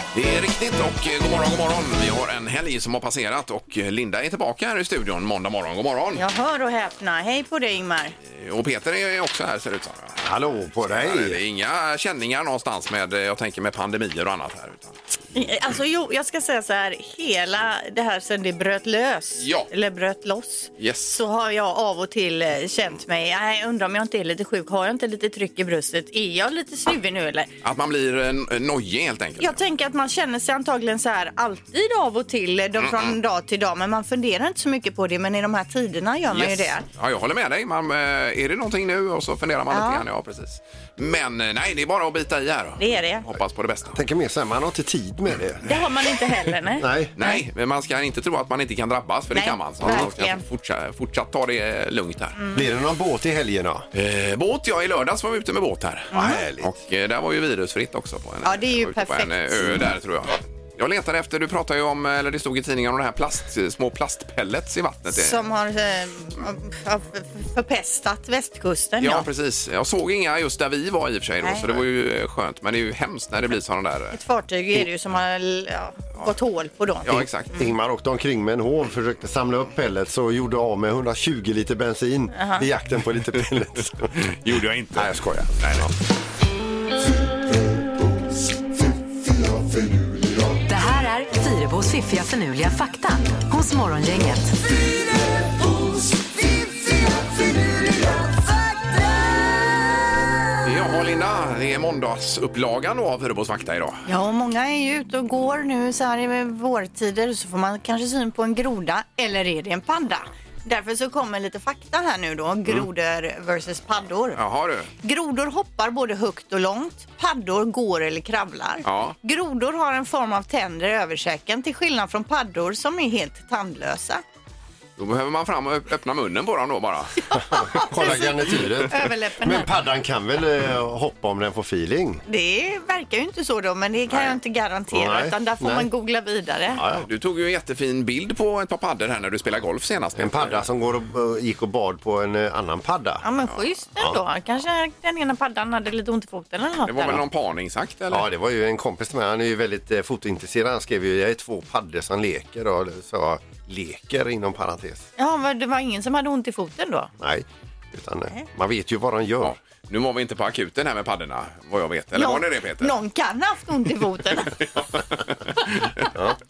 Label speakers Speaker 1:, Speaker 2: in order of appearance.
Speaker 1: Det är riktigt och eh, god morgon, god morgon. Vi har en helg som har passerat och eh, Linda är tillbaka här i studion måndag morgon. God morgon. Eh,
Speaker 2: Jag hör och häpna. Hej på dig Ingmar.
Speaker 1: Och Peter är också här ser det ut som.
Speaker 3: Hallå på
Speaker 1: Det
Speaker 3: dig!
Speaker 1: är inga känningar någonstans med, eh, jag tänker med pandemier och annat här. Utan.
Speaker 2: Alltså jo, jag ska säga så här. Hela det här sen det bröt lös,
Speaker 1: Ja.
Speaker 2: eller bröt loss,
Speaker 1: Yes.
Speaker 2: så har jag av och till eh, känt mig, nej undrar om jag inte är lite sjuk, har jag inte lite tryck i bröstet, är jag lite suvig nu eller?
Speaker 1: Att man blir en en nojig helt enkelt.
Speaker 2: Jag tänker att man känner sig antagligen så här alltid av och till, eh, då, från dag till dag, men man funderar inte så mycket på det, men i de här tiderna gör man ju
Speaker 1: Yes.
Speaker 2: det.
Speaker 1: Ja, jag håller med dig. Man, eh, är det någonting nu? Och så funderar man
Speaker 2: Ja.
Speaker 1: lite grann. Ja, precis. Men eh, nej, det är bara att bita i här.
Speaker 2: Det är det.
Speaker 1: Hoppas på det bästa.
Speaker 3: Tänker mer så här, man har inte tid med det.
Speaker 2: Det har man inte heller, nej.
Speaker 3: Nej.
Speaker 1: Nej, men man ska inte tro att man inte kan drabbas, för det
Speaker 2: Nej,
Speaker 1: kan man. Så man ska
Speaker 2: verkligen.
Speaker 1: fortsatt, fortsatt ta det eh, lugnt här.
Speaker 3: Blir det någon båt i helgen då?
Speaker 1: Eh, båt, ja. I lördags var vi ute med båt här.
Speaker 3: Vad härligt.
Speaker 1: Och eh, där var ju virusfritt också. På en,
Speaker 2: Ja, det är ju
Speaker 1: jag var ute På en
Speaker 2: perfekt. Mm.
Speaker 1: eh, ö där tror jag. Jag letar efter, du pratade ju om, eller det stod i tidningen om det här plast, små plastpellets i vattnet.
Speaker 2: Som har eh, har förpestat västkusten.
Speaker 1: Ja, precis. Jag såg inga just där vi var i och för sig då,
Speaker 2: Nej.
Speaker 1: så det var ju eh, skönt. Men det är ju hemskt när det blir sådana där... eh,
Speaker 2: Ett fartyg är det ju som har ja, gått hål på då.
Speaker 1: Ja, exakt.
Speaker 3: Ingmar åkte omkring med en hov, försökte samla upp pellets och gjorde av med 120 liter bensin i jakten på lite pellets.
Speaker 1: Gjorde jag inte.
Speaker 3: Nej, jag skojar.
Speaker 1: Nej, nej.
Speaker 4: Det här är Fyrebos fiffiga förnuliga fakta hos Morgongänget.
Speaker 1: Ja, Linda, det är måndagsupplagan då av Fyrebos fakta idag.
Speaker 2: Ja, och många är ju ute och går nu så här i vårtider så får man kanske syn på en groda eller är det en padda? Därför så kommer lite fakta här nu då, grodor versus paddor.
Speaker 1: Jaha du.
Speaker 2: Grodor hoppar både högt och långt. Paddor går eller kravlar.
Speaker 1: Ja.
Speaker 2: Grodor har en form av tänder i översäcken till skillnad från paddor som är helt tandlösa.
Speaker 1: Då behöver man fram och öpp- öppna munnen på dem då bara.
Speaker 3: Kolla
Speaker 2: Precis.
Speaker 3: garnityret.
Speaker 2: Överläppen
Speaker 3: Men
Speaker 2: här.
Speaker 3: paddan kan väl eh, hoppa om den får feeling?
Speaker 2: Det verkar ju inte så då, men det kan
Speaker 1: Nej.
Speaker 2: jag inte garantera.
Speaker 3: Nej,
Speaker 2: Utan där får
Speaker 3: nej.
Speaker 2: man googla vidare.
Speaker 3: Ja, ja.
Speaker 1: Du tog ju en jättefin bild på ett par paddor här när du spelade golf senast.
Speaker 3: En padda som går och, och gick och bad på en eh, annan padda.
Speaker 2: Ja, men schysst ändå. Kanske den ena paddan hade lite ont i foten eller något.
Speaker 1: Det var
Speaker 2: där
Speaker 1: väl
Speaker 2: då.
Speaker 1: någon parningsakt eller?
Speaker 3: Ja, det var ju en kompis till mig. Han är ju väldigt eh, fotointresserad. Han skrev ju jag är två paddor som leker och sa leker inom parentes.
Speaker 2: Ja, men det var ingen som hade ont i foten då?
Speaker 3: Nej, utan eh, man vet ju vad de gör.
Speaker 1: Ja. Nu var vi inte på akuten här med paddorna, vad jag vet. Eller var det det Peter?
Speaker 2: Någon kan ha haft ont i foten.